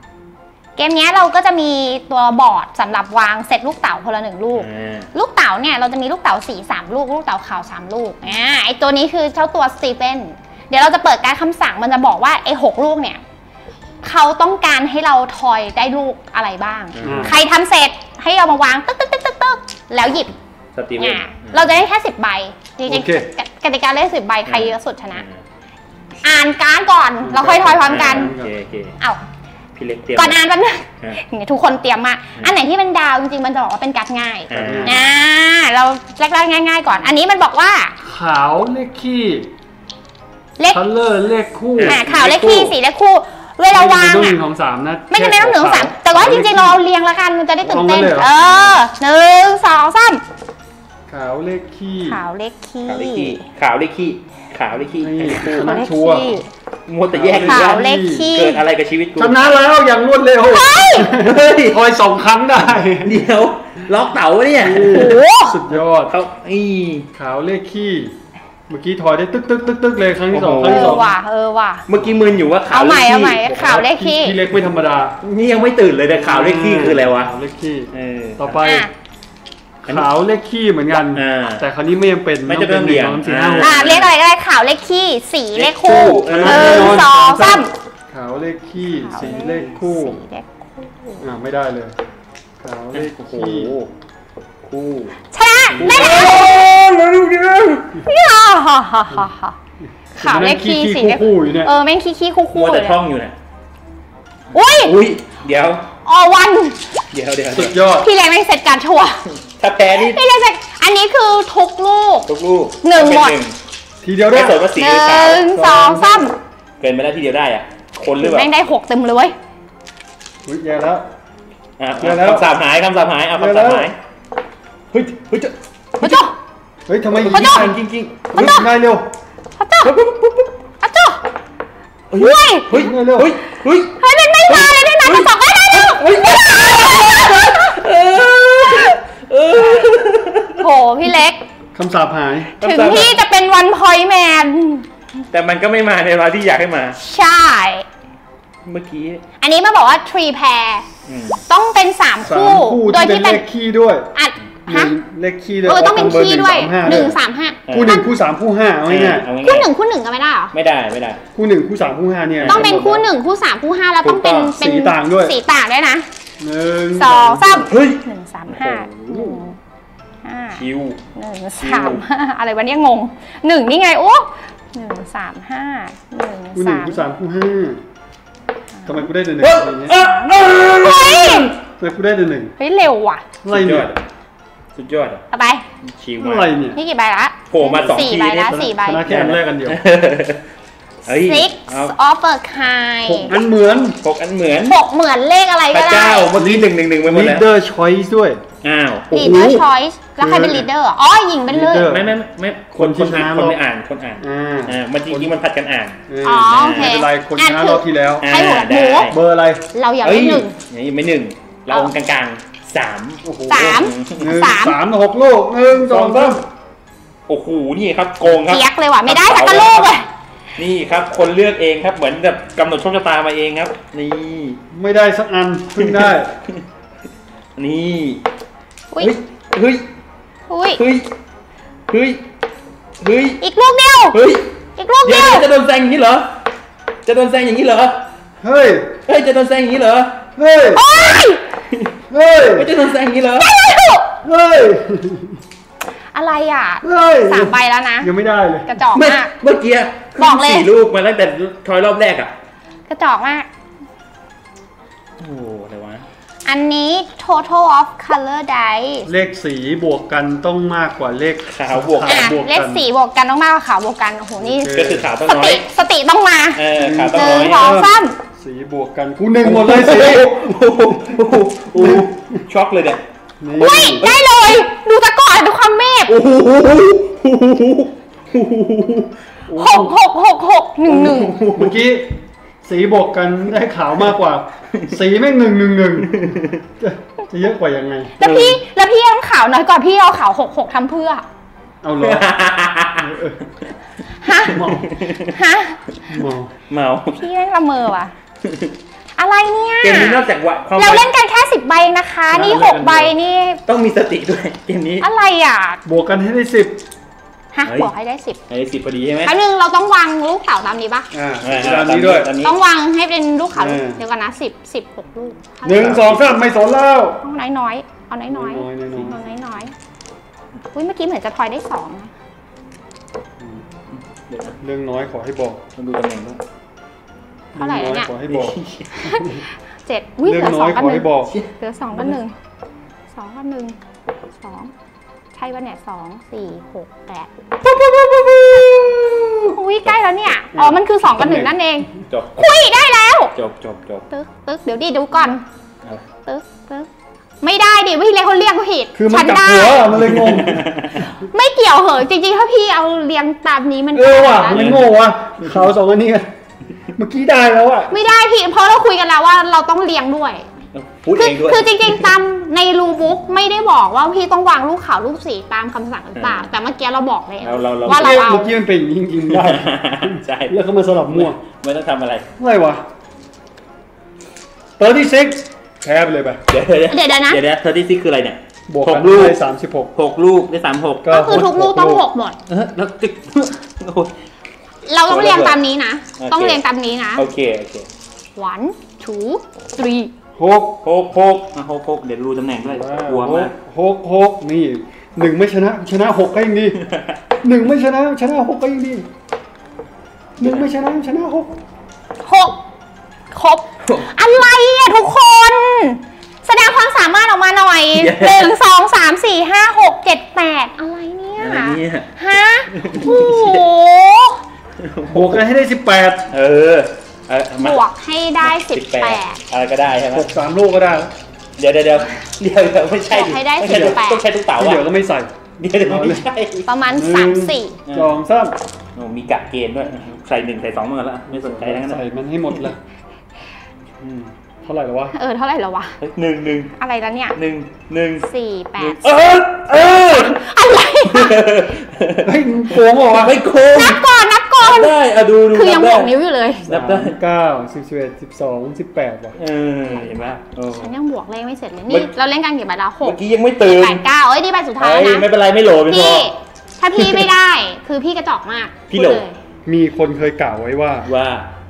เกมนี้เราก็จะมีตัวบอร์ดสำหรับวางเซตลูกเต๋าคนละหนึ่งลูกอ่าลูกเต๋าเนี่ยเราจะมีลูกเต๋าสีสามลูก ลูกเต๋าขาวสามลูกอ่าไอตัวนี้คือเจ้าตัวสตีเฟน เดี๋ยวเราจะเปิดการดคำสั่งมันจะบอกว่าไอหกลูกเนี่ยเขาต้องการให้เราทอยได้ลูกอะไรบ้างอืมใครทำเสร็จให้เรามาวางตึ๊กตึ๊กตึ๊กตึ๊กตึ๊กแล้วหยิบสตีเวนอ่าเราจะได้แค่สิบใบจริงโอเคๆกติกาเล่นสิบใบใครเยอะสุดชนะ อ่านการ์ดก่อนเราค่อยทอยพร้อมกันโอเคโอเคเอ้าพี่เล็กเตรียมก่อนอ่านแป๊บนึงอ่าเนี่ยทุกคนเตรียมมาอันไหนที่เป็นดาวจริงๆมันจะบอกว่าเป็นการ์ดง่ายอ่าอ่าเราแรกๆง่าย ๆ ก่อน อันนี้มันบอกว่า ขาวเลขขี้ เลขคัลเลอร์เลขคู่อ่าข่าวเลขที่สีเลขคู่ เวลาวางไม่จำเป็นต้องหนึ่อะงของสามนะไม่จำเป็นต้องหนึ่งสามแต่ว่าจริงๆเราเอาเรียงละกันมันจะได้ตื่นเต้นลองกันเลยเหรอเออหนึ่งสองสามขาวเลขขี้ข่าวเลขขี้ขาวเลขขี้ขาวเลขขี้ขาวเลขขี้นี่เลขคู่ชนะเลขชัวร์ขี้มัวแต่แยกข่าวว่าเลขขี้เกิดอะไรกับชีวิตกูชนะแล้วอย่างรวดเร็วเฮ้ยทอยสองครั้งได้ เดี๋ยวล็อกเต๋าเนี่ยโอ้โหสุดยอดเขาอีขาวเลขขี้เมื่อกี้ทอยได้ตึ๊กตึ๊กตึ๊กตึ๊กเลยครั้งที่สองโอ้ครั้งเอที่สอองว่ะเออว่ะ เมื่อกี้มึนอยู่ว่าขาเอาวใหเลม่ขเอาขี้ใหม่ข่าวเลขขี้ พี่เล็กไม่ธรรมดานี่ยังไม่ตื่นเลยแต่ขาวเลขขี้คืออะไรวะขาวเลขขี้เออ ต่อไปอะอันนี้ขาวเลขขี้เหมือนกัน อ่าแต่คราวนี้ไม่ยังเป็นไม่จำเป็นต้องเป็นหนึ่งสองสามสี่ห้าหก อะเลขอะไรก็ได้ข่าวเลขขี้สีเลขคู่เลขคู่ หนึ่งสองสามขาวเลขขี้ข่าวสีเลขคู่สีเลขคู่อ่าไม่ได้เลย ขาวเลขโอ้โหขี้คู่ชนะได้แล้วมาดูดิฮ่า ฮ่าฮ่าฮ่าฮ่าข่าวเลขขี้สีเลขคู่ๆอยู่เนี่ยเออแม่งขี้ขี้คู่มัคู่วเลแต่ยท่องอยู่เนี่ยอุ้ยอุ้ยเดี๋ยว อวัน เดี๋ยวเดี๋ยวสุดยอด พี่เล็กแม่งเสร็จการทัวร์ถ้าแพ้นี่พี่เล็กเสร็จอันนี้คือทุกลูก ทุกลูกหนึ่งหมดเป็นทีเดียวได้ไม่สนว่าสีหหรือขาวนึ่งสองสามเกินไปแล้วทีเดียวได้อะคนหรือเปล่าแม่งได้หกเต็มเลยเว้ยอุ๊ยแย่แล้ว อะเกินแล้วคำสาปหายคำสาปหายเอาเกินคำสาปแล้วหายเฮ้ยเฮ้ยจะพระเจ้า เฮ้ยทำไมพระเจ้ายิงจริงจริงเฮ้ยง่ายเร็วพระเจ้าๆปุ๊บปุ๊บปุ๊บพระเจ้าเฮ้เฮ้ยยเฮ้ยง่ายเร็วเฮ้ยเฮ้ยเฮ้ยเป็นไม่มาเลยด้วยนะมาสองได้ได้เร็วเฮ้ยเออเออโหพี่เล็กคำสาปหาย ถึงพี่จะเป็นวันพอยแมน แต่มันก็ไม่มาในเวลาที่อยากให้มา ใช่ เมื่อกี้ อันนี้มาบอกว่า tree pair อืมต้องเป็นสามสามคู่คู่ โดยที่ที่เป็เป็นนเลขขี้ด้วยอัดหนึ่ ฮะงเลขขี้ด้วยเออต้องเป็นบร์คีย์ด้วย1หนึ่งสามห้าคู่หนึ่งคู่สามคู่ห้าเอาง่ายเอาคู่ง่ายหนึ่งคู่หนึ่งก็ไม่ได้เหรอๆไม่ได้ไม่ได้ๆคู่หนึ่งคู่สามคู่ห้าเนี่ยต้องเป็นคู่หนึ่งคู่สามคู่ห้าแล้วต้องเป็นถูกต้องเป็นสีต่างด้วยสีต่างด้วยนะหนึ่งสองสามเฮ้ยหนึ่งสามห้าหโอ้โหนึ่งห้าคิวหนึ่งสามห้าอะไรวะเนี่ยงงหนึ่งนี่ไงโอ้หนึ่งสามห้าหนึ่งคู่หนึ่งสามคู่สามคู่ห้าทำไมกูได้แต่หนึ่งเฮ้ยอะไรเงี้ยเอ้ยเอ้ยเฮ้ยทำไมกูได้แต่หนึ่งเฮ้ยเร็วว่ะอะไรสุดยเนี่อยดอะ สุดยอดอะต่อไปชิวอะมาไรกเนี่ย นี่กี่ใบละโผล่มาสองสี่ทีใบเนี่ละยสี่ใบชนะแค่อันแรกกันเดียว เฮ้ย six เอา offer kind หกอันเหมือนหกอันเหมือนหกเหมือนเลขอะไรพก็ระได้ เจ้าเมื่อกี้หนึ่งหนึ่งหนึ่งไปหมดแล้ว leader choice ด้วย อ้าว leader choice แล้วใครเป็น leader อ๋อหญิงเป็นเลย leader ไม่ไม่ไม่คนคนที่คนอ่านชนะคนไม่รอบอ่านคนอ่านอ่าอ่ามันจริงๆมันผัดกันอ่านเอออ๋อโอเค ไม่เป็นไรคนชนะอะรอบที่แล้ว อ่าให้หมดหมู ได้เบอร์อะไร เราอยากเอ้ได้ยหนึ่งยังไม่หนึ่งเราเอา กลางๆ สามโอ้โหสามหนึ่งสาม สามหกลูกหนึ่งสองสามโอ้โหนี่ครับโกงครับเปียกเลยว่ะไม่ได้สักกะโลกเลยนี่ครับ คนเลือกเองครับ เหมือนแบบกำหนดโชคชะตามาเองครับ นี่ ไม่ได้สักอันเพิ่งได้ นี่อุ้ยเฮ้ยเฮ้ยอุ้ยเฮ้ยเฮ้ยเฮ้ยอีกลูกเดียวเฮ้ยอีกลูกเดี๋เดียยววจะโดนแซงอย่างนี้เหรอ จะโดนแซงอย่างนี้เหรอเฮ้ยเฮ้ยจะโดนแซงอย่างนี้เหรอเฮ้ยโอ้ย เฮ้ยไม่จะโดนแซงอย่างนี้เหรอเฮ้ยอะไรอะไรอะเฮ้ย สามใบแล้วนะ ยังไม่ได้เลย กระจอกเมื่อมาก เมื่อกี้บอกเลย สี่ลูกมาตั้งแต่ทอยรอบแรกอะ กระจอกมาก โอ้โหอะไรวะ อันนี้ total of color die เลขสีบวกกันต้องมากกว่าเลขขาวบวก อะ บวกเลขกัน สีบวกกันต้องมากกว่าขาวบวกกัน โอ้โห นี่ โอเค ก็คือขาวต้องสน้อติยสติต้องมาเออขาวหต้องนึ่งน้อยสองสาม สีบวกกันกูหนึ่งหมดเลยสีโอ้โหโอ้โหโอ้โหช็อกเลยเนี่ยนี่อุ้ยได้เลย ดูตะกอนดูความเมฆโอ้โหหกหกหกหกหนึ่งหนึ่งเมื่อกี้สีบวกกันได้ขาวมากกว่า สีแม่งหนึ่งหนึ่งหนึ่งจะจะเยอะกว่ายังไง แล้วพี่แล้วพี่ยังขาวน้อยกว่าพี่เอาขาวหกหกทำเพื่อ เอาเหรอเออฮะเมาฮะเมาเมา พี่แม่งละเมอว่ะ อะไรเนี่ยเกมนี้นอกจากว่าความเราเล่นกันแค่สิบใบนะคะ นี่หกใบนี่ต้องมีสติด้วยเกมนี้ อะไรอะบวกกันให้ได้สิบฮะเฮ้ย บอกให้ได้สิบไอ้สิบพอดีใช่ไหมครั้งนึงเราต้องวางลูกเต่าตามนี้ปะอ่าอ่าตามนี้ด้วย ตามนี้ต้องวางให้เป็นลูกขาวเออ เดี๋ยวก่อนนะสิบสิบหกลูกหนึ่งสองสามไม่สนแล้วเอาน้อยน้อยๆเอาน้อยน้อยน้อยๆน้อยๆเอาน้อยน้อยๆอุ้ยเมื่อกี้เหมือนจะทอยได้สองนะเดี๋ยวนะเรื่องน้อยขอให้บอกต้องดูตำแหน่งด้วย เท่าไหร่แล้วเนี่ยขอให้บอกเจ็ดอุ้ยเหเรื่องลือน้สออยงกับขอหนึ่ให้งบอกเหลือสองกับหนึ่งสองกับหนึ่งสองใช่ปะเนี่ยสองสี่หกแปดอุ้ยใกล้แล้วเนี่ย อ๋อ มันคือสองกับหนึ่งนั่นเอง จบ คุยได้แล้ว จบจบจบตึ๊กตึ๊กเดี๋ยวดิดูก่อนเอาตึ๊กตึ๊กไม่ได้ดิพี่เล็กเขาเรียกผิดคือมันฉันกลับได้หัวมันเลยงง ไม่เกี่ยวเหอะจริงๆ ถ้าพี่เอาเรียงตามนี้มันเออว่ะได้มันนะโง่ว่ะเขาสองอันนี้กัน เมื่อกี้ได้แล้วอะ ไม่ได้พี่เพราะเราคุยกันแล้วว่าเราต้องเรียงด้วย พูดคืเองด้วยคือจริงๆตามในรูบุ๊กไม่ได้บอกว่าพี่ต้องวางลูกขาวลูกสีตามคำสั่งหรือเปล่าเออแต่เมื่อกี้เราบอกแล้ว เราเราเราว่าเราเอาเมื่อกี้มันเป็นอย่างนี้จริงๆได้ ใช่แล้วเขามาสลับมั่วไม่ต้องทำอะไรอะไรวะ36แพ้ไปเลยไปเดี๋ยวเดี๋ยวเดี๋ยวๆนะ เดี๋ยวเดี๋ยวเธอที่ซิคืออะไรเนี่ย บวกหกักนลูก ได้สามสิบหกหกลูกได้สามหกก็ก็คือทุกลูกต้องหกหมด เออแล้วติ๊กโอ้ย เราต้องเรียงตามนี้นะ โอเค ต้องเรียงตามนี้นะ โอเค โอเค one two three หกหกหกอะหกหกเดี๋ยวรู้ตำแหน่งด้วยกลัวหมากกหกหกนี่หนึ่งไม่ชนะ ชนะหกก็ยังดีหนึ่งไม่ชนะ ชนะหกก็ยังดีหนึ่งไม่ชนะชนะหกหกครบ อะไรอะทุกคน แสดงความสามารถออกมาหน่อยเย้หนึ่งสองสามสี่ห้าหกเจ็ดแปดอะไรเนี่ย อะไรเนี่ย ฮะ โอ้โห บวกกันให้ได้สิบแปดเออเออบมา วกให้ได้สิบแปดอะไรก็ได้ใช่ไหมหกสามลูกก็ได้เดี๋ยวเดี๋ยวเดี๋ยวเดี๋ยวเดี๋ยวไม่ใช่บวกให้ได้ไม่ใช่18 ต้องใช้ทุกเต๋าที่อะเหลือก็ไม่ใส่ เดี๋ยวเดี๋ยวไม่ใช่ประมาณ หนึ่งสามสี่สองสามโอ้มีกะเกณฑ์ด้วยใส่หนึ่งใส่สองมาแล้วไม่สนใจทั้งนั้นใส่มันให้หมดเลยอืมเท่าไหร่แล้ววะเออ เท่าไหร่แล้ววะ เฮ้ยหนึ่งหนึ่งอะไรแล้วเนี่ย หนึ่งหนึ่งสี่แปดเออเอออะไรอะเฮ้ยมึงโกงเหรอวะไม่โคงนับก่อนนับก่อ นได้อะดูดูคือยังนับได้วกนิ้วอยู่เลยนับได้สามเก้าสิบสิบเอ็ดสิบสองสิบแปดว่ะเออเห็นไหมโอ้ฉันยังบวกเลขไม่เสร็จเลยเมื่นี่อเราเล่นกันกี่ใบแล้วหเมื่กอกี้ยังไม่ตื่นแปดเก้าเอ้ยนี่ใบสุดท้ายเฮ้ยแล้วไม่นะเป็นไรไม่โหลไม่พอพี่ถ้าพี่ไม่ได้คือพี่กระจอกมากพี่โหลพูดเยมีคนเคยกล่าวไว้ว่าว่า